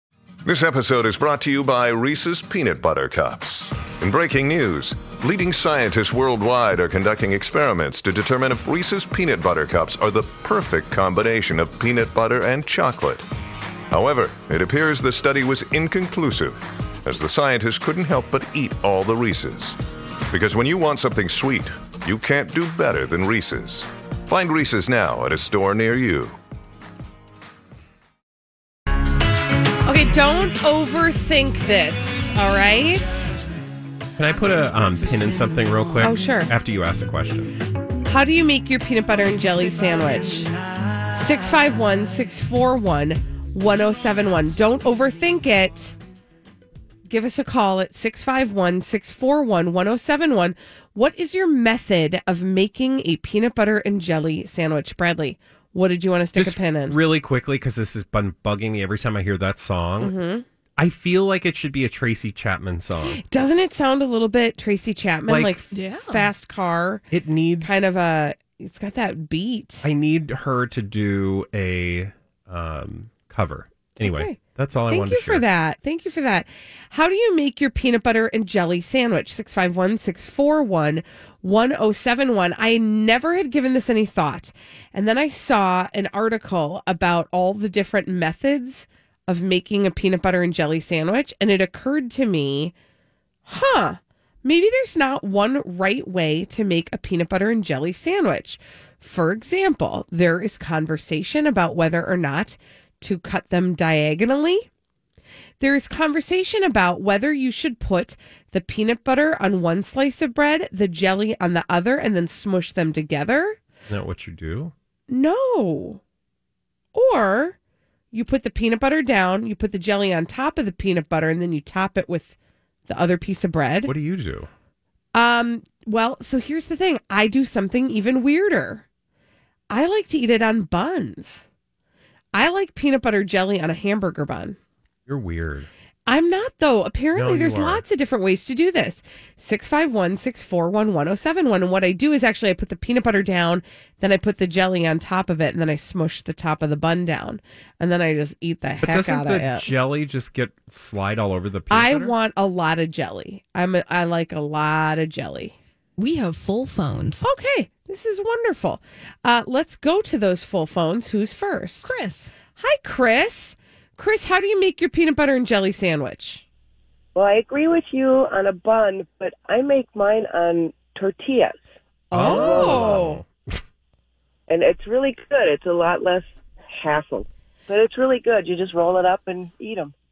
This episode is brought to you by Reese's Peanut Butter Cups. In breaking news, leading scientists worldwide are conducting experiments to determine if Reese's Peanut Butter Cups are the perfect combination of peanut butter and chocolate. However, it appears the study was inconclusive, as the scientists couldn't help but eat all the Reese's. Because when you want something sweet, you can't do better than Reese's. Find Reese's now at a store near you. Okay, don't overthink this, all right? Can I put a um, pin in something real quick? Oh, sure. After you ask the question. How do you make your peanut butter and jelly sandwich? 651 641 1071. Don't overthink it. Give us a call at 651 641 1071. What is your method of making a peanut butter and jelly sandwich, Bradley? What did you want to stick Just a pin in? Really quickly, because this has been bugging me every time I hear that song. Mm-hmm. I feel like it should be a Tracy Chapman song. Doesn't it sound a little bit Tracy Chapman? Like, Like- Yeah. fast car, It needs. kind of a, it's got that beat. I need her to do a um, cover. Anyway, Okay. that's all I Thank wanted you to share. for that. Thank you for that. How do you make your peanut butter and jelly sandwich? 651 641 1071. I never had given this any thought. And then I saw an article about all the different methods of making a peanut butter and jelly sandwich. And it occurred to me, huh, maybe there's not one right way to make a peanut butter and jelly sandwich. For example, there is conversation about whether or not to cut them diagonally. There is conversation about whether you should put the peanut butter on one slice of bread, the jelly on the other, and then smush them together. Isn't that what you do? No. Or you put the peanut butter down, you put the jelly on top of the peanut butter, and then you top it with the other piece of bread. What do you do? Um, well, so here's the thing. I do something even weirder. I like to eat it on buns. I like peanut butter jelly on a hamburger bun. You're weird. I'm not though. Apparently you there's are. lots of different ways to do this. 651-641-1071 and oh what I do is actually I put the peanut butter down, then I put the jelly on top of it and then I smush the top of the bun down and then I just eat the But heck doesn't out the of it. jelly just get slide all over the peanut I butter? want a lot of jelly. I'm a, I like a lot of jelly. We have full phones. Okay, this is wonderful. Uh, let's go to those full phones. Who's first? Chris. Hi, Chris. Chris, how do you make your peanut butter and jelly sandwich? Well, I agree with you on a bun, but I make mine on tortillas, Oh. and it's really good. It's a lot less hassle, but it's really good. You just roll it up and eat them.